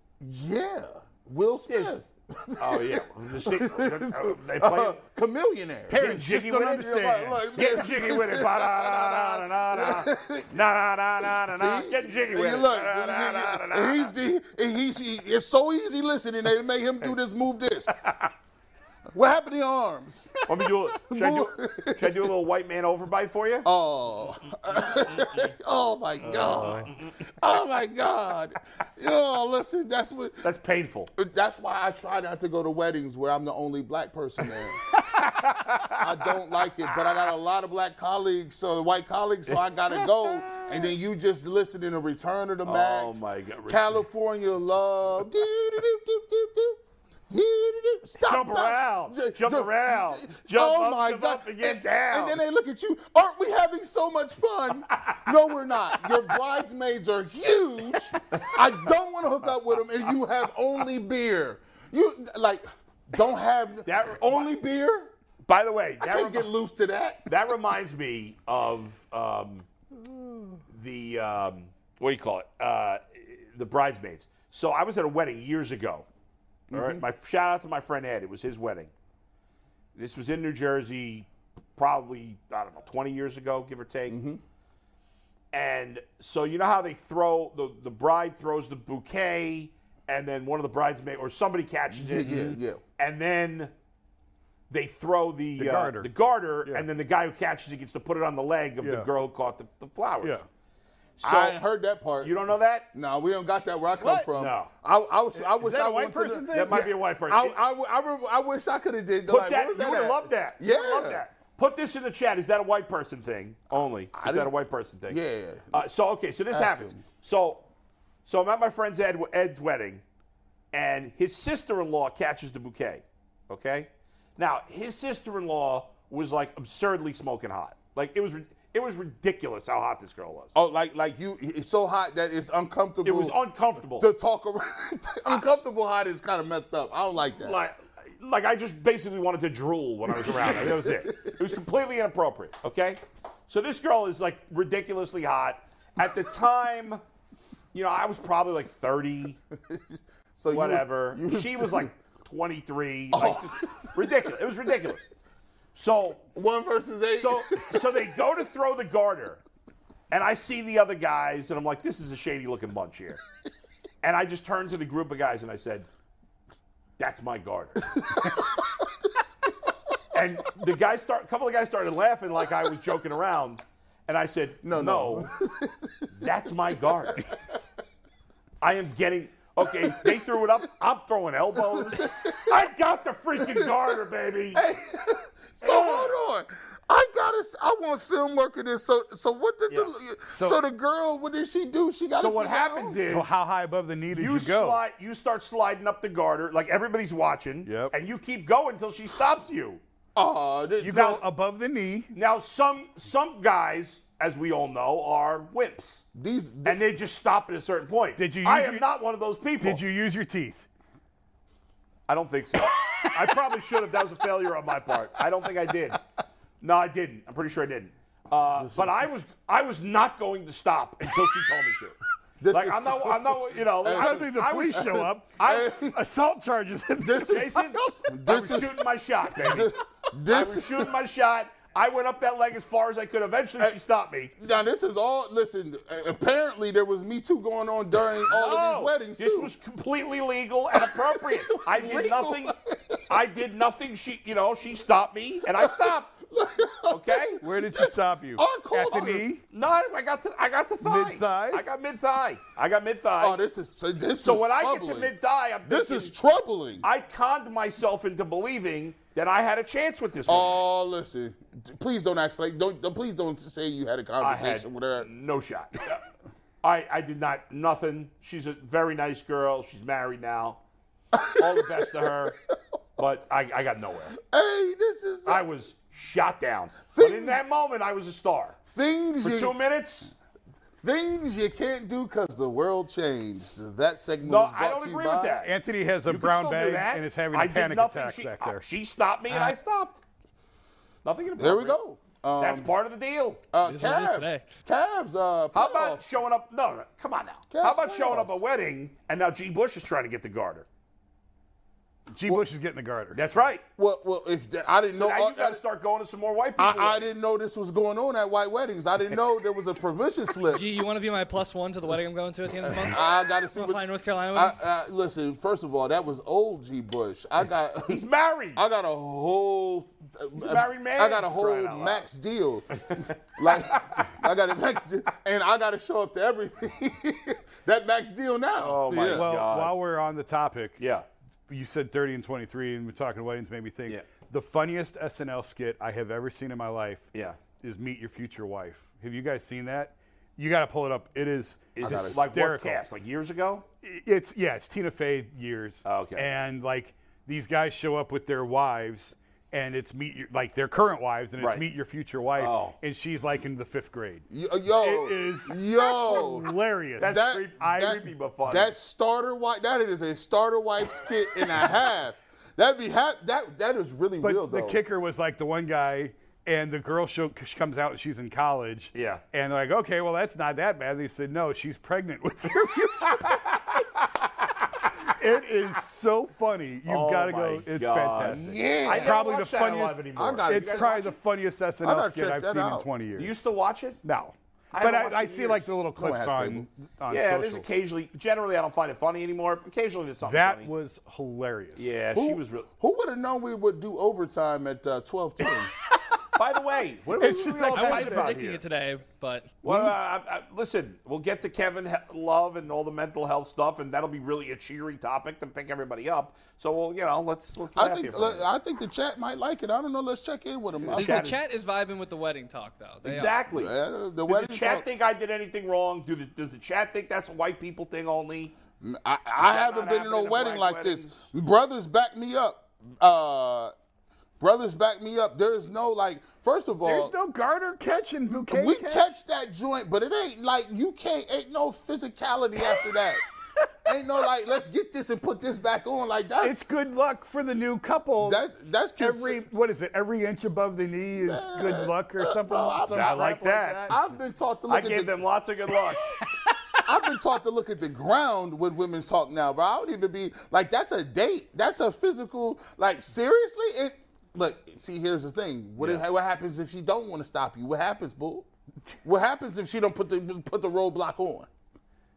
yeah will smith Oh yeah, The stick- uh, they play. uh, chameleonaire Get jiggy with it. Get jiggy with it. Ba-da-da-da-da-da-da. Na-na-na-na-na-na. See? Get jiggy And with you it. look, Da-da-da-da-da-da. and he's, the- and he's, he, it's so easy listening. They make him do this, move this. What happened to your arms? Let me do a, should, I do, should I do a little white man overbite for you? Oh, oh my God! Oh my God! Yo, listen, that's what. That's painful. That's why I try not to go to weddings where I'm the only black person there. I don't like it, but I got a lot of black colleagues, so white colleagues, so I gotta go. And then you just listening to Return of the Mac, Oh my God. California Love, doo-doo-doo-doo-doo-doo, doo-doo-doo. Stop Jump that. around, Ju- jump ju- around, ju- jump oh up, my jump God. up and get and, down. And then they look at you. Aren't we having so much fun? no, we're not. Your bridesmaids are huge. I don't want to hook up with them, and you have only beer. You like don't have That- only beer. By the way, I that, can't remi- get loose to that. that reminds me of um, the, um, what do you call it? Uh, the bridesmaids. So I was at a wedding years ago. All Mm-hmm. right. My, shout out to my friend Ed. It was his wedding. This was in New Jersey, probably, I don't know, 20 years ago, give or take. Mm-hmm. And so you know how they throw the, the bride throws the bouquet, and then one of the bridesmaids or somebody catches it. Mm-hmm. Yeah, yeah, yeah. And then they throw the the garter. the garter Yeah. and then the guy who catches it gets to put it on the leg of the Yeah. girl who caught the, the flowers. Yeah. So I ain't heard that part. you don't know that? No, we don't got that where I come What? from. No. I, I, was, I wish that I a white went to the- person thing? That might be a white person. I, I, I, remember- I wish I could have did. Put like, that. where was You would have at? loved that. Yeah, You would have loved that. Put this in the chat. Is that a white person thing only? Is that a didn't- white person thing? Yeah. Uh, so okay, so this Ask happens. him. So, so I'm at my friend's Ed, Ed's wedding, and his sister-in-law catches the bouquet. Okay, now his sister-in-law was like absurdly smoking hot. Like it was, ri- it was ridiculous how hot this girl was. Oh, like like you, it's so hot that it's uncomfortable. It was uncomfortable. to talk around. uncomfortable hot is kind of messed up. I don't like that. like like I just basically wanted to drool when I was around her. That was it. It was completely inappropriate. Okay, so this girl is like ridiculously hot. At the time, you know, I was probably like 30, so you- whatever. you she was like 23. Like, Oh. just ridiculous. It was ridiculous. So one versus eight. so so they go to throw the garter, and I see the other guys, and I'm like, this is a shady looking bunch here. And I just turned to the group of guys and I said, That's my garter. and the guys start a couple of guys started laughing like I was joking around. And I said, No, no, that's my garter. I am getting okay, they threw it up. I'm throwing elbows. I got the freaking garter, baby. so hold on. I got gotta. I want film work of this. So, so what did the? So, So- the girl, what did she do? She got. So what happens is So how high above the knee did you, you, go? slide, you start sliding up the garter like everybody's watching, Yep. and you keep going until she stops you. Oh, this, You so, go above the knee. Now some some guys, as we all know, are wimps, these. and they just stop at a certain point. Did you I use am your- not one of those people. Did you use your teeth? I don't think so. I probably should have. That was a failure on my part. I don't think I did. No, I didn't. I'm pretty sure I didn't. Uh, but I was I was not going to stop until she told me to. This Like is- I'm not I'm not you know. I, Suddenly the I police was, show up. I, Assault charges. This is- Jason, I was This is- shooting my shot, baby. I was this shooting my shot. I went up that leg as far as I could. Eventually, she stopped me. now this is all. Listen, a- apparently there was Me Too going on during all of No, these weddings Oh, This too. was completely legal and appropriate. I did Legal. nothing. I did nothing. She, you know, she stopped me, and I stopped. Okay. Where did she stop you? Our At the culture. knee. No, I got to. I got to thigh. Mid-thigh? I got mid thigh. I got mid thigh. oh, this is so this so is when I troubling. get to mid thigh, I'm this thinking, is troubling. I conned myself into believing that I had a chance with this. woman. oh, listen, d- please don't act like don't, don't- please don't say you had a I conversation had with her. no shot. I, I did not nothing. She's a very nice girl. She's married now. All the best to her. But I, I got nowhere. Hey, this is I was shot down. But in Things- that moment, I was a star. things For you two minutes, things you can't do because the world changed. That segment. no, was I brought don't to you agree with by- that. Anthony has a You can brown still do bag that. and is having a I did panic nothing. attack She- back uh, there. She stopped me and I stopped. Nothing There we inappropriate. go. Um, That's part of the deal. uh, Is what it is Cavs. today. Cavs. Uh, How about playoff. showing up? No, no, come on now. Cavs How about showing up playoffs. a wedding and now G. Bush is trying to get the garter? G. Bush is getting the garter. That's right. Well, well, if th- I didn't So know, now all- you got to start going to some more white people. uh, I, I didn't know this was going on at white weddings. I didn't know there was a permission slip. Gee, you want to be my plus one to the wedding I'm going to at the end of the month? I gotta see You want what- to fly to North Carolina with I, me? I, listen, first of all, that was old G. Bush. I got, He's married. I got a whole. He's a married man, I got a for whole crying out loud. max deal. like, I got a max deal, and I got to show up to everything. that max deal now. Oh, my Yeah. Well, God. while we're on the topic, yeah. you said 30 and 23, and we're talking weddings, made me think. Yeah. The funniest SNL skit I have ever seen in my life Yeah. is Meet Your Future Wife. Have you guys seen that? You got to pull it up. It is Is hysterical. this like what cast? Like years ago? It's yeah, it's Tina Fey years. Oh, Okay. And like these guys show up with their wives, and it's meet your, like their current wives, and it's Right. meet your future wife, Oh. and she's like in the fifth grade. Y- yo, It is yo. hilarious. That's That- creepy, that- creepy but funny. That starter wife. That is a starter wife skit and a half. That'd be ha- that. That is really but real the though. kicker was like the one guy. And the girl show she comes out and she's in college. Yeah. And they're like, okay, well, that's not that bad. They said, no, she's pregnant with your future. it is so funny. You've Oh got to my go. It's God. fantastic. Yeah. I never probably the watch that alive funniest. anymore. I got it. It's You guys probably watch the it? funniest I gotta SNL skit check I've that seen in out. 20 years. You used to watch it? no, I but haven't watched I, I it in see like the years. little clips ask on Cable. on yeah, social. there's occasionally. Generally, I don't find it funny anymore. Occasionally, there's something that funny. was hilarious. yeah, she was real. Who would have known we would do overtime at uh, twelve ten? By the way, what are It's we just really all I like- I'll was fight excited about predicting here? it today, but Well, uh, I, I, listen, we'll get to Kevin he- Love and all the mental health stuff, and that'll be really a cheery topic to pick everybody up. So, well, you know, let's let's laugh I here think for a minute. I think the chat might like it. I don't know. Let's check in with them. I- the, Chat the is- chat is vibing with the wedding talk, though. They are. exactly. Yeah, the Does wedding the chat talk- think I did anything wrong? Do the, does the chat think that's a white people thing only? I, I haven't not been in no happening at wedding black like this. weddings? Brothers, back me up. Uh, brothers, back me up. There is no like. First of all, There's no garter catching bouquet. we catch. catch that joint, but it ain't like you can't. Ain't no physicality after that. ain't no like. Let's get this and put this back on. Like that's It's good luck for the new couple. that's that's consi- every what is it? Every inch above the knee is Uh, good luck or something. I- some Not crap like that. I've been taught to I look at gave the, them lots of good luck. I've been taught to look at the ground when women talk now, bro. I don't even be like that's a date. That's a physical. Like seriously, it. Look, see, here's the thing. What if- what happens if she don't want to stop you? What happens, bull? What happens if she don't put the put the roadblock on?